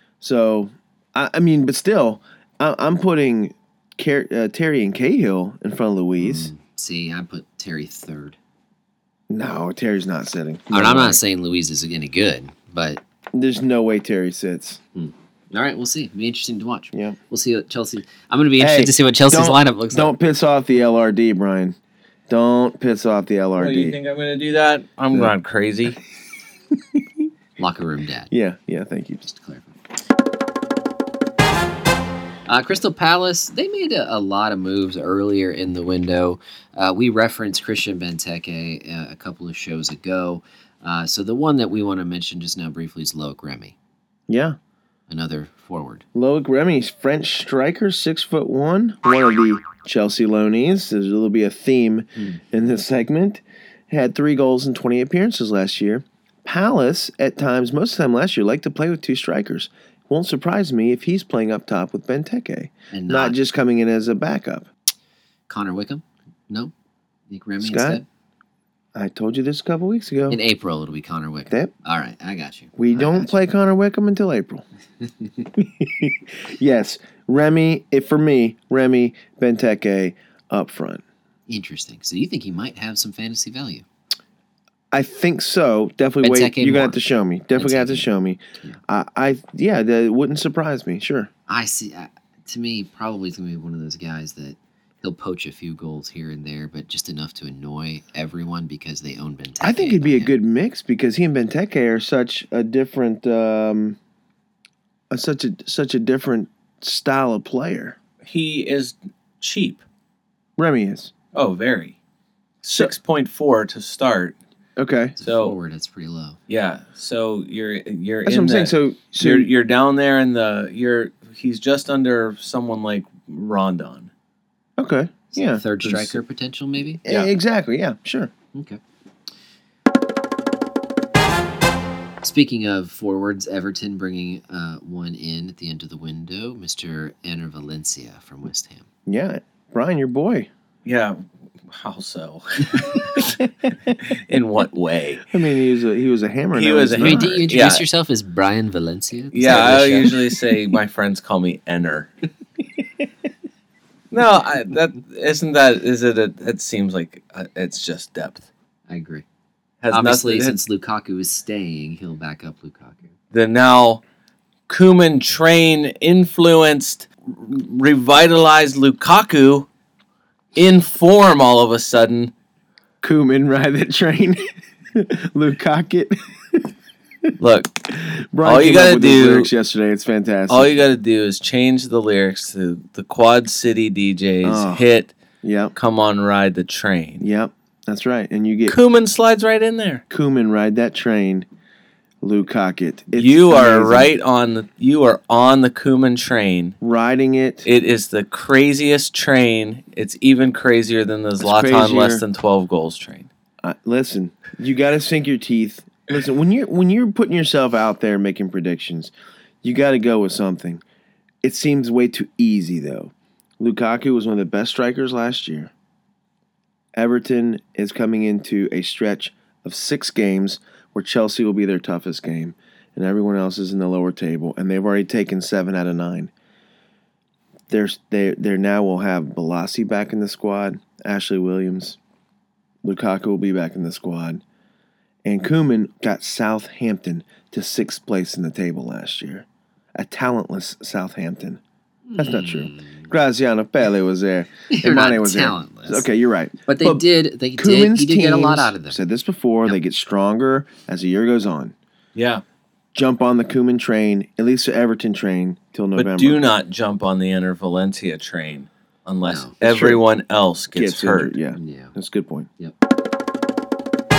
So, I, I mean, but still, I, I'm putting Car- uh, Terry and Cahill in front of Louise. Mm, see, I put Terry third. No, Terry's not sitting. I mean, Oh, I'm not saying Louise is any good, but There's no way Terry sits. all right, we'll see. It'll be interesting to watch. Yeah. We'll see what Chelsea. I'm going to be Hey, interested to see what Chelsea's don't- lineup looks like. Don't piss off the LRD, Brian. Don't piss off the Oh, LRD. you think I'm going to do that? I'm Yeah. gone crazy. Locker room dad. yeah, yeah. Thank you. just to clarify. Uh, Crystal Palace, they made a, a lot of moves earlier in the window. Uh, we referenced Christian Benteke uh, a, a couple of shows ago. Uh, so the one that we want to mention just now briefly is Loic Remy, Yeah, another forward. Loic Remy's French striker, six foot one, one of the Chelsea loanees. There's- There'll be a theme Hmm. in this segment. Had three goals and 20 appearances last year. Palace, at times, most of the time last year, liked to play with two strikers. Won't surprise me if he's playing up top with Benteke, And not, not, just coming in as a backup. Connor Wickham? No? Nick Remy Scott? instead? I told you this a couple weeks ago. In April, it'll be Connor Wickham. That All right, I got you. we I don't got play Connor Wickham until April. yes, Remy. If for me, Remy Benteke up front. you. Interesting. So you think he might have some fantasy value? I think so. Definitely wait. Benteke You're gonna more. have to show me. Definitely gonna have to Benteke. show me. Yeah. I, I yeah, that wouldn't surprise me. Sure. I see. I, to me, probably he's gonna be one of those guys that he'll poach a few goals here and there, but just enough to annoy everyone because they own Benteke. I think it'd be a and good mix because he and Benteke are such a different, um, a, such a such a different style of player. he is cheap. Remy is Oh, very. Six point four to start. okay. as a so- forward, it's pretty low. Yeah. So you're you're That's what in I'm the, saying. So so you're you're down there in the you're he's just under someone like Rondon. Okay. So yeah. Third It's- striker potential, maybe? E- yeah. Exactly. Yeah. Sure. Okay. Speaking of forwards, Everton bringing uh, one in at the end of the window, Mr. Enner Valencia from West Ham. Yeah. Brian, your boy. Yeah. How so? In what way? I mean, he was a, he was a hammer. He now was he's a- Wait, not. did you introduce Yeah. yourself as Brian Valencia? Is Yeah, that I what you- usually say my friends call me Enner. no, I, that isn't that. Is it? A, it seems like uh, it's just depth. I agree. Has Obviously, nothing- since Lukaku is staying, he'll back up Lukaku. the now Kuman train influenced, revitalized Lukaku in form all of a sudden. Kuman ride the train. Luke Cockett. Look, Brian All you came up gotta with these do- lyrics yesterday. It's fantastic. all you got to do is change the lyrics to the Quad City DJs Oh. hit yep. Come On Ride the Train. Yep. That's right. And you get Kuman slides right in there. Kuman ride that train. Luke Cockett. It's you are amazing. right on the you are on the Kuman train. Riding it. It is the craziest train. It's even crazier than the Zlatan crazier. less than 12 goals train. I, listen, you got to sink your teeth. Listen, when you're when you're putting yourself out there making predictions, you got to go with something. It seems way too easy though. Lukaku was one of the best strikers last year. Everton is coming into a stretch of six games where Chelsea will be their toughest game, and everyone else is in the lower table, and they've already taken seven out of nine. There's they they now will have Balassi back in the squad, Ashley Williams, Lukaku will be back in the squad. And Kuman got Southampton to sixth place in the table last year. A talentless Southampton. That's not true. Graziano Pele was there. Hmm. They're Imane not was there. talentless. Okay, you're right. But they But did. They did. Kuman's He did get a lot out of teams- them. Said this before. They get stronger as the year goes on. Yeah. Jump on the Kuman train, at least the Everton train, till November. But do not jump on the Inter Valencia train unless No, that's true. everyone else gets, hurt. injured. Yeah, Yeah. that's a good point.